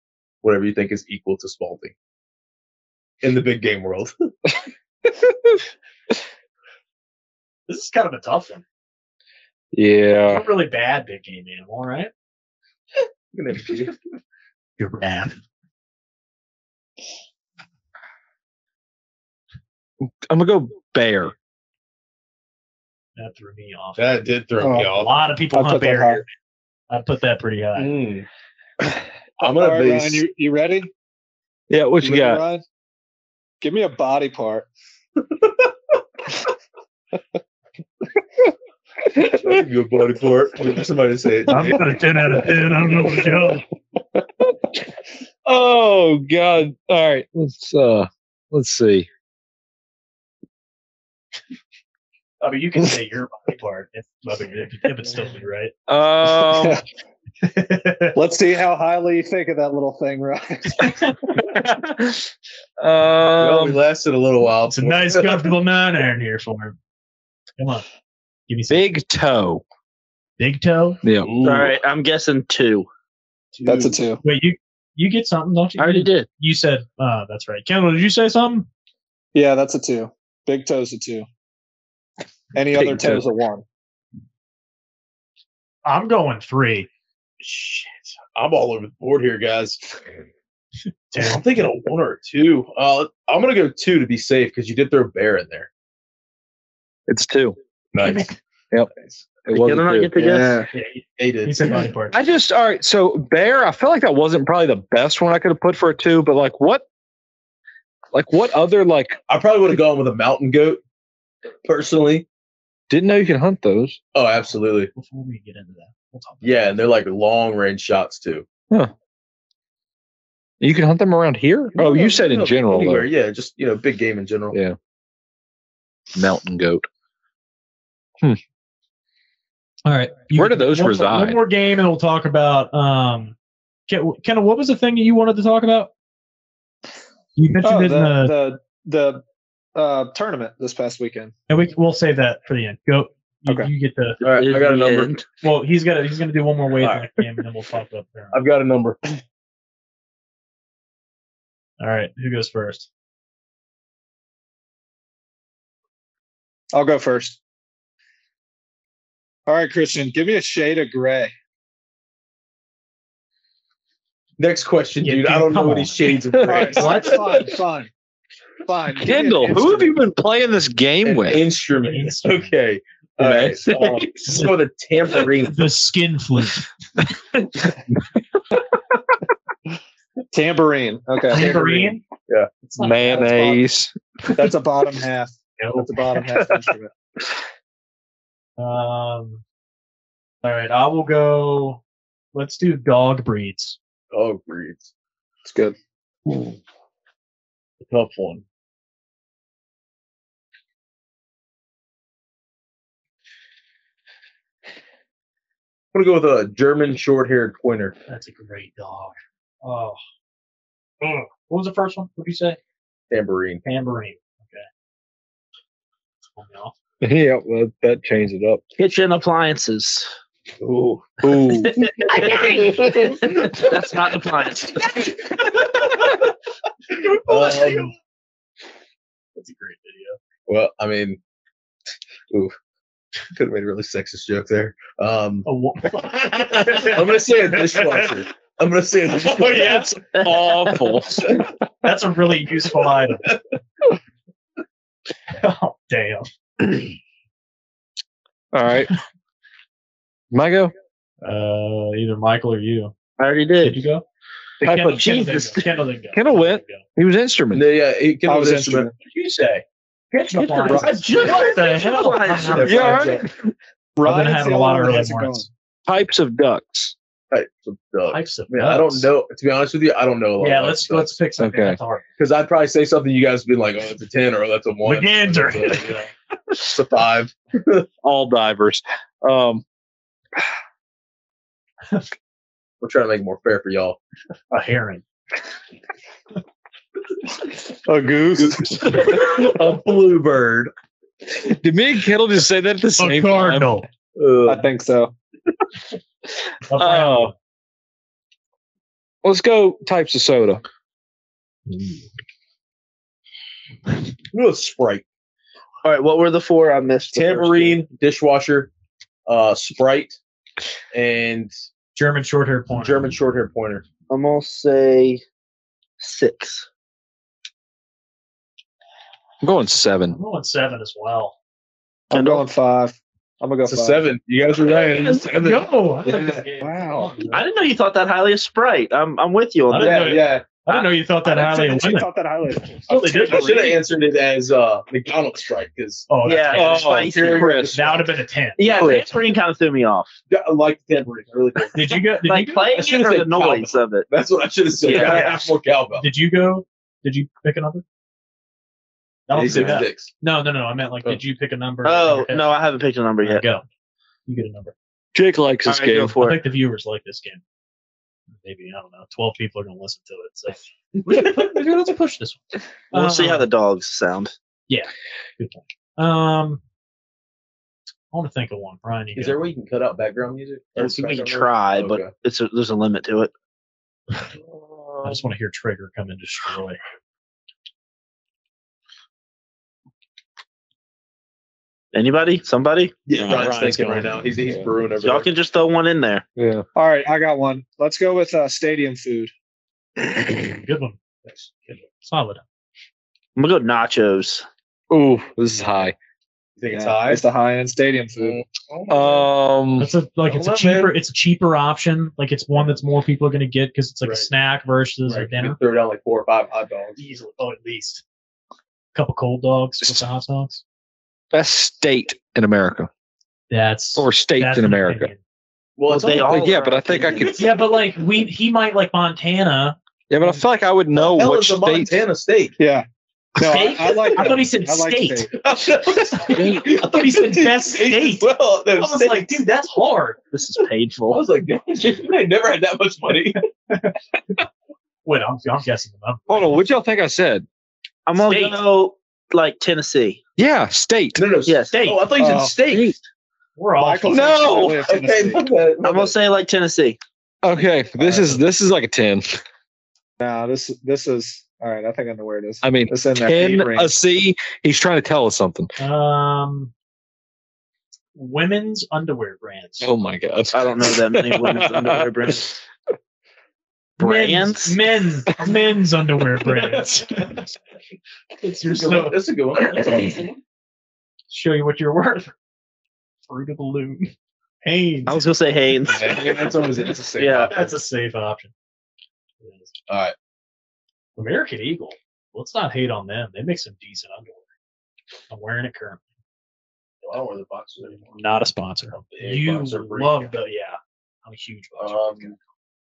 whatever you think is equal to Spalding in the big game world? This is kind of a tough one. yeah. Not really bad big game animal, right? You're bad. I'm gonna go bear. That threw me off. that did throw me a off. lot of people I'll hunt put that bear. high. here. I put that pretty high. Mm. I'm gonna All right, base. Ryan, you, you ready? Yeah, what you ready, got? Ryan? Give me a body part. I'll give you a body for it. Somebody say it. I'm got a ten out of ten. I don't know what y'all. Oh God! All right, let's uh, let's see. I mean, you can say your body part if, if, if it's still me, right? Um, Let's see how highly you think of that little thing, right? Well, we um lasted a little while. It's a nice, comfortable nine iron here for him. Come on, give me some big, big toe. toe. Yeah, All right, I'm guessing two. That's a two. Wait, you you get something, don't you? I already did. You said uh, that's right. Kendall, did you say something? Yeah, that's a two. Big toe's a two. Any Big other toe's a one. I'm going three. Shit. I'm all over the board here, guys. Damn. I'm thinking a one or a two. Uh, I'm gonna go two to be safe because you did throw bear in there. it's two. Nice. It was Did I a not two. get to guess? Yeah, he- They he did. said body part. I just all right. So bear, I feel like that wasn't probably the best one I could have put for a two, but like what, like what other like I probably would have gone with a mountain goat, personally. didn't know you could hunt those. Oh, absolutely. Before we get into that, we'll talk. About Yeah, and they're like long range shots too. You can hunt them around here. Oh, you said in No, general. though. Anywhere, yeah, just you know, big game in general. Yeah. Mountain goat. Hmm. All right. Where do those one, more- One reside? more game, and we'll talk about. Um, Ken- Kendall, what was the thing that you wanted to talk about? You mentioned Oh, it the, in the, uh, the, the, uh, tournament this past weekend. and we we'll save that for the end. Go. You, Okay. you get the. All right, I got a number. And Well, he's got. He's going to do one more wave All in the game, and then we'll talk about. There. I've got a number. All right. Who goes first? I'll go first. All right, Christian, give me a shade of gray. Next question, Yeah, dude. dude, I don't know come any on. shades of All gray. right, fine, fine, fine. Give me an Kendall, who have instrument. you been playing this game An with? instrument. Instrument. Okay. All right. Um, this is for the tambourine. The skin flute. Tambourine. Okay. Tambourine. It's not- Mayonnaise. That's a bottom half. No. That's a bottom half instrument. Um. All right. I will go. Let's do dog breeds. Oh, breeds. It's good. Tough one. I'm gonna go with a German short-haired pointer. That's a great dog. Oh. Ugh. What was the first one? What did you say? Tambourine. Tambourine. Okay. Well, no. yeah, that, that changed it up. kitchen appliances. Ooh. Ooh. That's not appliance. Oh, Um, That's a great video. well, I mean, ooh, could have made a really sexist joke there. Um, A wo- I'm gonna say a dishwasher. I'm gonna say a dishwasher. Oh, yeah? Awful. That's a really useful item. oh damn. All right. My go. Uh, either Michael or you. I already Did did. you go? I Kendall- put Kendall Jesus. didn't go. Kendall didn't go. Kendall went. didn't He was instrument. yeah, it can I was was instrument. instrument. go. What'd you say? Kitchen appliances. I just- What the hell? Appliances. I've You been all right? Ryan's having the a lot only one that of early hasn't mornings. Types of ducks. Right, so, uh, Types of I, mean, I don't nuts. know. To be honest with you, I don't know a lot. Yeah, let's let's pick something Okay. that's hard. because I'd probably say something you guys would be like, oh, it's a ten or oh, that's a one. Legander. It's a- It's a five. All divers. Um, We're trying to make it more fair for y'all. A heron. gone. A goose. a bluebird. did me and Kendall just say that at the same A time? cardinal. Uh, I think so. A Oh. Let's go types of soda. real Sprite, All right, what were the four I missed? the first tambourine, dishwasher, uh, Sprite, and German short haired pointer. German short hair pointer. two? I'm gonna say six. I'm going I'm seven. going seven as well. I'm going five. I'm gonna go It's a five. seven. You guys are right. It's a seven. Yo, I like Yeah. this game. Wow. I didn't know you thought that highly of Sprite. I'm I'm with you on I that. Yeah, yeah. I didn't know you thought that highly of I women. thought that highly of women. I Oh, they did. should have answered it as uh, McDonald's strike because Oh, Yeah, yeah. it was spicy. Oh. Chris. That would have been a 10. Yeah, Correct. tampering kind of threw me off. I like the tambourine. I really do. Did you go? Did, Like you, playing I it should've or the said cowbell. noise of it. That's what I should have said. Yeah. I gotta have more cowbell. did you go? Did you pick a number? I don't He do said that. six. No, no, no. I meant like, Oh. did you pick a number? Oh no, I haven't picked a number There you yet. go. You get a number. Jake likes All this right, go game. I for it. think the viewers like this game. Maybe I don't know. Twelve people are going to listen to it, so we should put- we're going to push this one. We'll see how Um, the dogs sound. Good point. Um, I want to think of one, Brian. You Is go. there a way you can cut out background music? Or Yes, we can background noise? try, but Okay. it's a, there's a limit to it. I just want to hear Trigger come and destroy. Anybody? Somebody? yeah, Yeah, Brian's Brian's thinking going. right now. He's he's brewing over Y'all there. can just throw one in there. Yeah. All right, I got one. Let's go with uh, stadium food. Good one. Good one. Solid. I'm gonna go nachos. Ooh, this is high. You think it's Yeah, high? It's the high end stadium food. Uh, Um, That's a like it's a Hold on, cheaper man. it's a cheaper option. Like it's one that's more people are going to get because it's like Right. a snack versus Right, a you can dinner. Throw down like four or five hot dogs. Easily, oh, at least a couple cold dogs with the hot dogs. best state in America That's or state that's in an America. opinion. Well, it's They all- all yeah, are but I think I could. opinions. Yeah, but like we he might like Montana. Yeah, but I feel like I would know Hell, what it's a state. Montana steak. Yeah. No, I, Steak? I like. I that. thought he said I like state. I thought he said best steak. Well, I was like, dude, that's hard. This is I painful. was like, damn, I never had that much money. Wait, I'm, I'm guessing. I'm, Hold on, what y'all think I said? I'm gonna State. go like Tennessee. Yeah, state. No, no, Yeah, steak. steak. Oh, I thought you said Oh. steak. we're all Michael No! Finley of Okay, Tennessee. my bad, my I'm gonna bad. say like Tennessee. Okay, this Uh, is this is like a ten. No, this this is all right. I think I know where it is. I uh, mean, It's in that ten heat range. a C. He's trying to tell us something. um women's underwear brands. Oh my god. I don't know that many women's underwear brands. Brands? Men's men's, men's underwear brands. That's it's your a good one. so That's a good one. That's a good one. show you what you're worth. Fruit of the loom. Haynes. I was gonna say Haynes. Yeah, That's always interesting. Yeah. That's a safe option. All right. American Eagle. Let's not hate on them. They make some decent underwear. I'm wearing it currently. I don't wear the boxers anymore. Not a sponsor. Big You boxer brief. love the yeah. I'm a huge boxer. Um,